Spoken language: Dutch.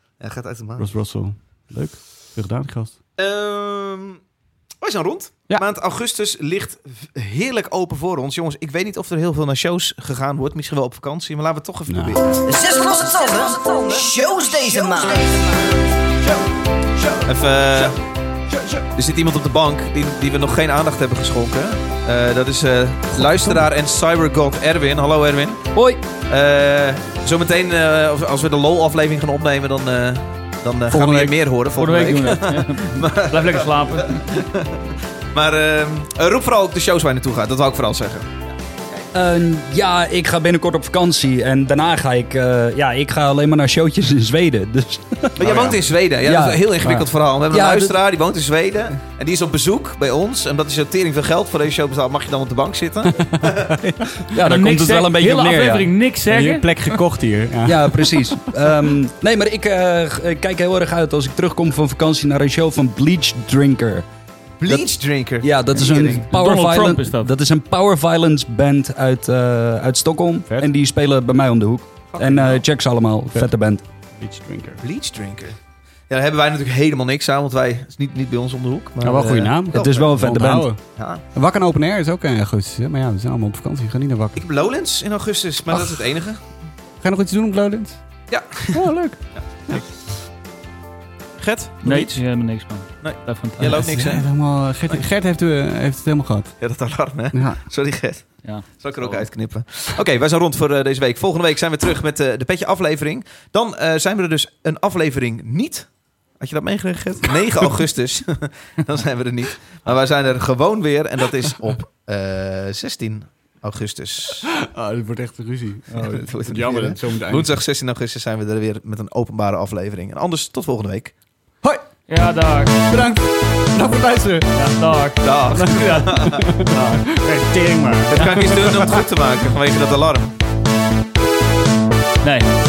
Ja, gaat uit de maat. Ross Russell. Leuk. Veel gedaan, gast. Ehm, Oké, Wij zijn rond. Ja. Maand augustus ligt v- heerlijk open voor ons. Jongens, ik weet niet of er heel veel naar shows gegaan wordt. Misschien wel op vakantie, maar laten we het toch Nou. even proberen. Zes losse tanden. Shows deze maand. Even, eh, er zit iemand op de bank die, die we nog geen aandacht hebben geschonken. Eh, dat is eh, luisteraar en cybergod Erwin. Hallo Erwin. Hoi. Eh, zometeen, eh, of- als we de LOL-aflevering gaan opnemen, dan, eh, dan eh, gaan we weer week. meer horen Voor de volgende week week. doen we dat. Ja. Blijf lekker slapen. Maar eh, roep vooral ook de shows waar je naartoe gaat. Dat wou ik vooral zeggen. Oh, Eh, ja, ik ga binnenkort op vakantie. En daarna ga ik... eh, ja, ik ga alleen maar naar showtjes in Zweden. Dus Maar jij Oh, woont in Zweden. Ja, Ja, dat is een heel ingewikkeld verhaal. We hebben een Ja, dat- luisteraar, die woont in Zweden. En die is op bezoek bij ons. En dat is een tering veel geld. Voor deze show betaald mag je dan op de bank zitten. ja, daar Dan komt het wel een beetje op Hele neer. ja. aflevering niks Heb je zeggen. een plek gekocht hier? Ja. Ja, precies. Ehm, nee, maar ik eh, g- ik kijk heel erg uit als ik terugkom van vakantie naar een show van Bleach Drinker. Bleach drinker. Ja, dat is een Tering. power Donald Trump violence. is dat. is een power violence band uit, eh, uit Stockholm. Vet. En die spelen bij mij om de hoek. En eh, check ze allemaal. Vet. Vette band. Beach drinker. Bleach drinker. Ja, daar hebben wij natuurlijk helemaal niks aan. Want wij, het is niet, niet bij ons om de hoek. Maar, Nou, wel een goede eh, naam. Het is wel een vette band. Onthouden. ja. Wakken Open Air is ook een goed succes, Maar ja, we zijn allemaal op vakantie. Ga niet naar Wakken. Ik heb Lowlands in augustus. Maar dat is het enige. Ga je nog iets doen op Lowlands? Ja. Oh, leuk. Gert? Nee, Bleach? ze hebben niks man. Nee. Blijf van Jij loopt niks, Ja, hè? helemaal, Gert, Gert heeft, eh, heeft het helemaal gehad. Ja, dat alarm, hè? Ja. Sorry, Gert. Ja. Zal ik er ook uitknippen. Oké, wij zijn rond voor eh, deze week. Volgende week zijn we terug met eh, de Petje aflevering. Dan eh, zijn we er dus een aflevering niet. Had je dat meegekregen, Gert? 9 augustus. Dan zijn we er niet. Maar wij zijn er gewoon weer. En dat is op eh, 16 augustus. Oh, dit wordt echt een ruzie. dat wordt wordt een jammer, hè? zo moet Woensdag 16 augustus zijn we er weer met een openbare aflevering. En anders tot volgende week. Ja, dag. Bedankt. Bedankt voor het luisteren. Ja, dag. Dag. Ja, Tering maar. Het kan ik iets doen om het goed te maken vanwege dat alarm. Nee.